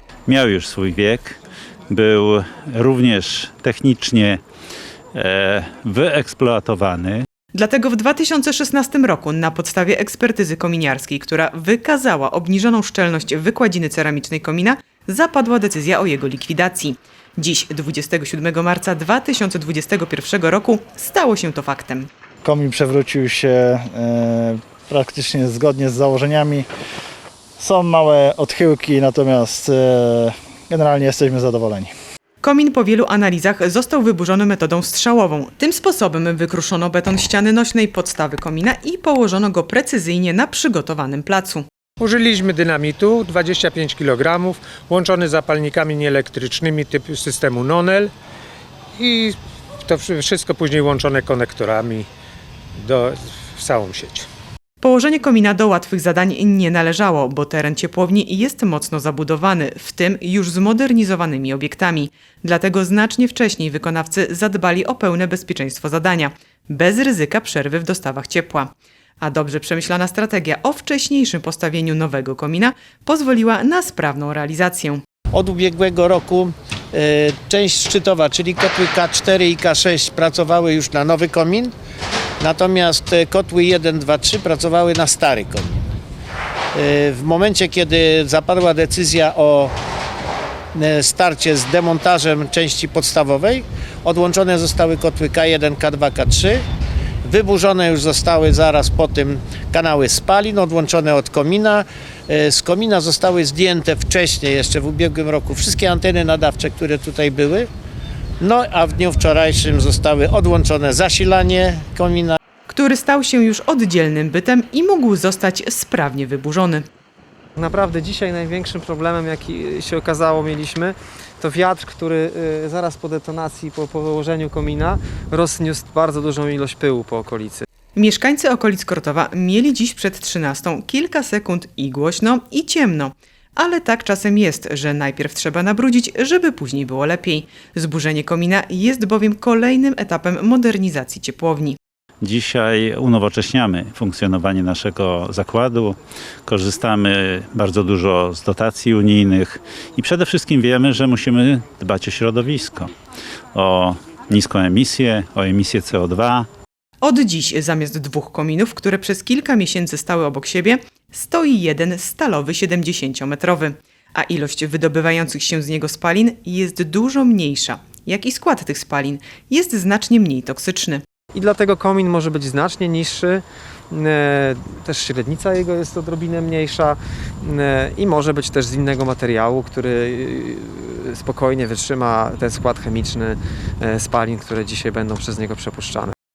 miał już swój wiek, był również technicznie e, wyeksploatowany. Dlatego w 2016 roku na podstawie ekspertyzy kominiarskiej, która wykazała obniżoną szczelność wykładziny ceramicznej komina, zapadła decyzja o jego likwidacji. Dziś, 27 marca 2021 roku, stało się to faktem. Komin przewrócił się e, praktycznie zgodnie z założeniami. Są małe odchyłki, natomiast e, generalnie jesteśmy zadowoleni. Komin po wielu analizach został wyburzony metodą strzałową. Tym sposobem wykruszono beton ściany nośnej podstawy komina i położono go precyzyjnie na przygotowanym placu. Użyliśmy dynamitu 25 kg, łączony zapalnikami nieelektrycznymi typu systemu Nonel i to wszy- wszystko później łączone konektorami do, w całą sieć. Położenie komina do łatwych zadań nie należało, bo teren ciepłowni jest mocno zabudowany, w tym już zmodernizowanymi obiektami. Dlatego znacznie wcześniej wykonawcy zadbali o pełne bezpieczeństwo zadania, bez ryzyka przerwy w dostawach ciepła. A dobrze przemyślana strategia o wcześniejszym postawieniu nowego komina pozwoliła na sprawną realizację. Od ubiegłego roku e, część szczytowa, czyli kotły K4 i K6 pracowały już na nowy komin, natomiast e, kotły 1, 2, 3 pracowały na stary komin. E, W momencie, kiedy zapadła decyzja o starcie z demontażem części podstawowej, odłączone zostały kotły K1, K2, K3. Wyburzone już zostały zaraz po tym kanały spalin, odłączone od komina. E, Z komina zostały zdjęte wcześniej, jeszcze w ubiegłym roku, wszystkie anteny nadawcze, które tutaj były. No a w dniu wczorajszym zostały odłączone zasilanie komina który stał się już oddzielnym bytem i mógł zostać sprawnie wyburzony. Naprawdę dzisiaj największym problemem, jaki się okazało mieliśmy, to wiatr, który y, zaraz po detonacji, po położeniu komina rozniósł bardzo dużą ilość pyłu po okolicy. Mieszkańcy okolic Kortowa mieli dziś przed 13 kilka sekund i głośno, i ciemno. Ale tak czasem jest, że najpierw trzeba nabrudzić, żeby później było lepiej. Zburzenie komina jest bowiem kolejnym etapem modernizacji ciepłowni. Dzisiaj unowocześniamy funkcjonowanie naszego zakładu, korzystamy bardzo dużo z dotacji unijnych i przede wszystkim wiemy, że musimy dbać o środowisko, o niską emisję, o emisję CO2, Od dziś zamiast dwóch kominów, które przez kilka miesięcy stały obok siebie, stoi jeden stalowy 70-metrowy, a ilość wydobywających się z niego spalin jest dużo mniejsza, jak i skład tych spalin jest znacznie mniej toksyczny. I dlatego komin może być znacznie niższy, e, też średnica jego jest odrobinę mniejsza e, i może być też z innego materiału, który e, spokojnie wytrzyma ten skład chemiczny spalin, które dzisiaj będą przez niego przepuszczane.